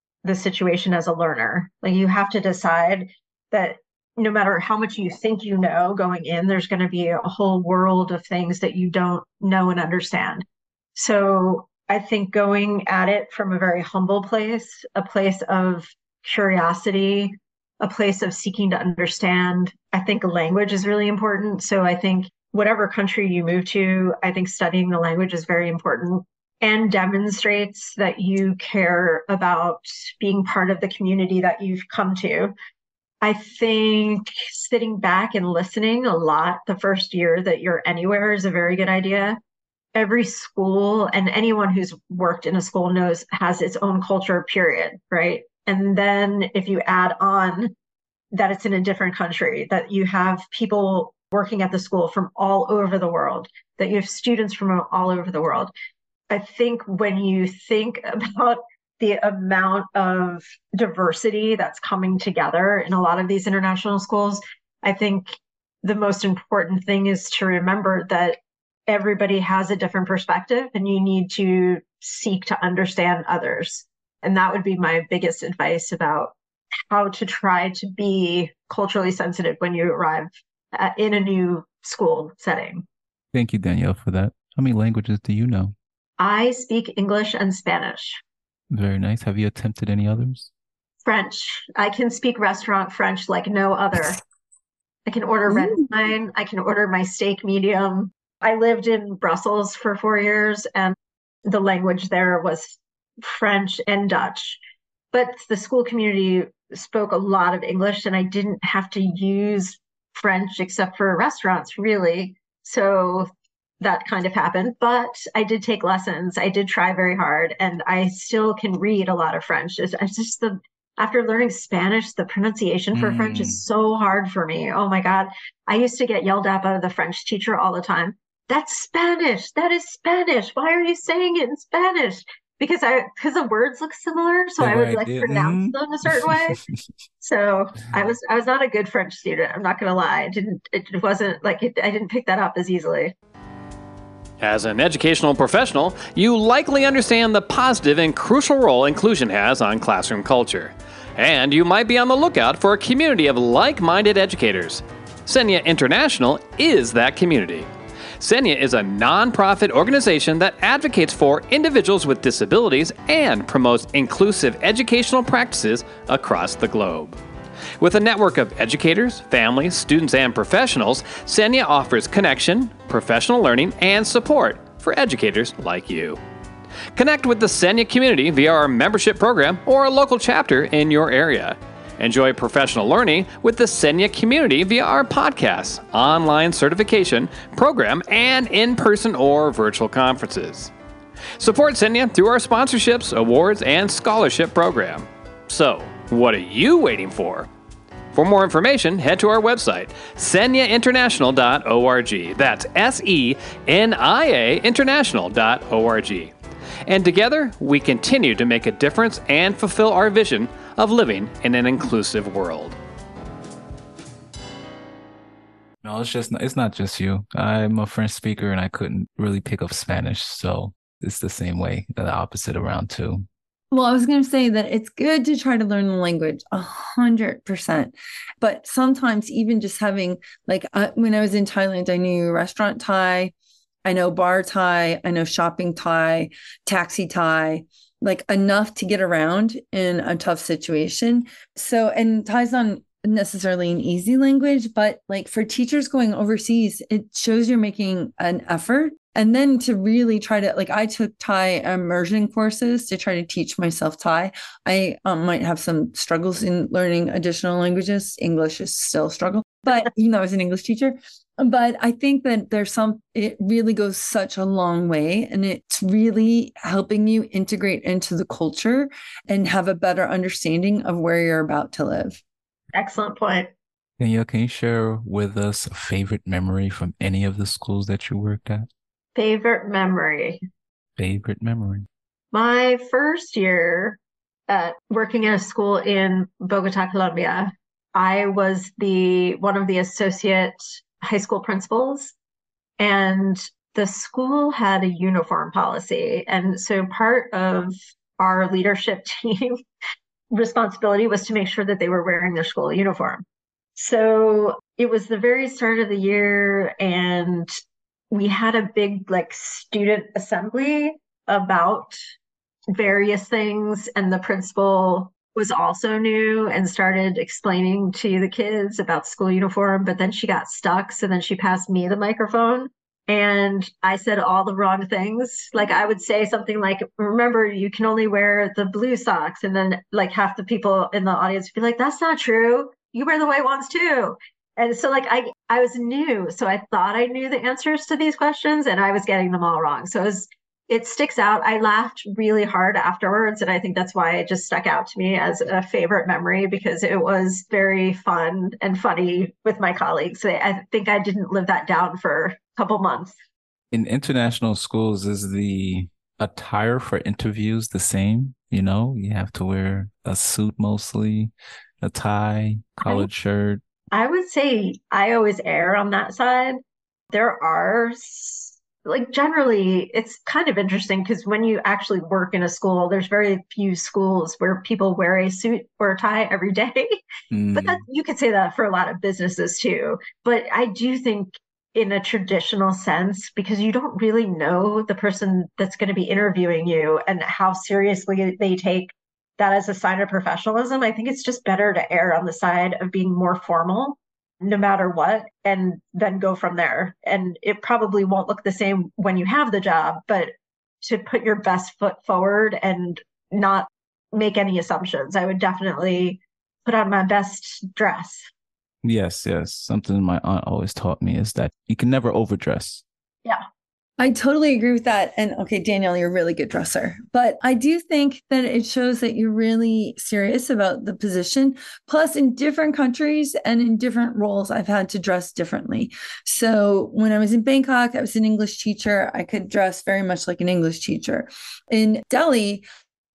the situation as a learner. Like you have to decide that no matter how much you think you know going in, there's going to be a whole world of things that you don't know and understand. So I think going at it from a very humble place, a place of curiosity, a place of seeking to understand. I think language is really important. So I think whatever country you move to, I think studying the language is very important and demonstrates that you care about being part of the community that you've come to. I think sitting back and listening a lot the first year that you're anywhere is a very good idea. Every school and anyone who's worked in a school knows has its own culture, period, right? And then if you add on that it's in a different country, that you have people working at the school from all over the world, that you have students from all over the world. I think when you think about the amount of diversity that's coming together in a lot of these international schools, I think the most important thing is to remember that everybody has a different perspective and you need to seek to understand others. And that would be my biggest advice about how to try to be culturally sensitive when you arrive at, in a new school setting. Thank you, Danielle, for that. How many languages do you know? I speak English and Spanish. Very nice. Have you attempted any others? French. I can speak restaurant French like no other. I can order red Ooh. wine. I can order my steak medium. I lived in Brussels for four years, and the language there was French and Dutch. But the school community spoke a lot of English, and I didn't have to use French except for restaurants, really. So that kind of happened. But I did take lessons. I did try very hard, and I still can read a lot of French. It's, it's just the after learning Spanish, the pronunciation for French Mm. is so hard for me. Oh my God. I used to get yelled at by the French teacher all the time. That's Spanish. That is Spanish. Why are you saying it in Spanish? Because I because the words look similar, so I would like yeah, pronounce mhm. them a certain way. So I was I was not a good French student. I'm not gonna lie. I didn't it wasn't like it, I didn't pick that up as easily. As an educational professional, you likely understand the positive and crucial role inclusion has on classroom culture. And you might be on the lookout for a community of like minded educators. SENIA International is that community. SENIA is a nonprofit organization that advocates for individuals with disabilities and promotes inclusive educational practices across the globe. With a network of educators, families, students, and professionals, SENIA offers connection, professional learning, and support for educators like you. Connect with the SENIA community via our membership program or a local chapter in your area. Enjoy professional learning with the SENIA community via our podcasts, online certification program, and in person or virtual conferences. Support SENIA through our sponsorships, awards, and scholarship program. So, what are you waiting for? For more information, head to our website, seniainternational.org. That's S E N I A international.org. And together, we continue to make a difference and fulfill our vision of living in an inclusive world. No, it's just it's not just you. I'm a French speaker and I couldn't really pick up Spanish, so it's the same way, the opposite around too. Well, I was going to say that it's good to try to learn the language a hundred percent, but sometimes even just having like uh, when I was in Thailand, I knew restaurant Thai, I know bar Thai, I know shopping Thai, taxi Thai, like enough to get around in a tough situation. So, and Thai's not necessarily an easy language, but like for teachers going overseas, it shows you're making an effort and then to really try to like i took thai immersion courses to try to teach myself thai. I um, might have some struggles in learning additional languages. English is still a struggle but you know i was an english teacher but i think that there's some it really goes such a long way and it's really helping you integrate into the culture and have a better understanding of where you're about to live. Excellent point. Danielle, can you share with us a favorite memory from any of the schools that you worked at? Favorite memory. Favorite memory. My first year at working in a school in Bogota, Colombia, I was the one of the associate high school principals and the school had a uniform policy and so part of our leadership team responsibility was to make sure that they were wearing their school uniform. So it was the very start of the year and we had a big like student assembly about various things and the principal was also new and started explaining to the kids about school uniform but then she got stuck so then she passed me the microphone and i said all the wrong things. Like i would say something like remember you can only wear the blue socks and then like half the people in the audience would be like that's not true. You wear the white ones too and so like i i was new so i thought i knew the answers to these questions and i was getting them all wrong. So it, was, it sticks out. I laughed really hard afterwards and i think that's why it just stuck out to me as a favorite memory because it was very fun and funny with my colleagues. I think i didn't live that down for a couple months. In international schools is the attire for interviews the same? You know you have to wear a suit mostly a tie collared shirt I would say I always err on that side. There are like generally it's kind of interesting because when you actually work in a school there's very few schools where people wear a suit or a tie every day mm. but that, you could say that for a lot of businesses too but i do think in a traditional sense because you don't really know the person that's going to be interviewing you and how seriously they take that as a sign of professionalism. I think it's just better to err on the side of being more formal no matter what and then go from there. And it probably won't look the same when you have the job, but to put your best foot forward and not make any assumptions. I would definitely put on my best dress. Yes, yes. Something my aunt always taught me is that you can never overdress. Yeah. I totally agree with that. And okay, Danielle, you're a really good dresser. But I do think that it shows that you're really serious about the position. Plus, in different countries and in different roles, I've had to dress differently. So when I was in Bangkok, I was an English teacher. I could dress very much like an English teacher. In Delhi,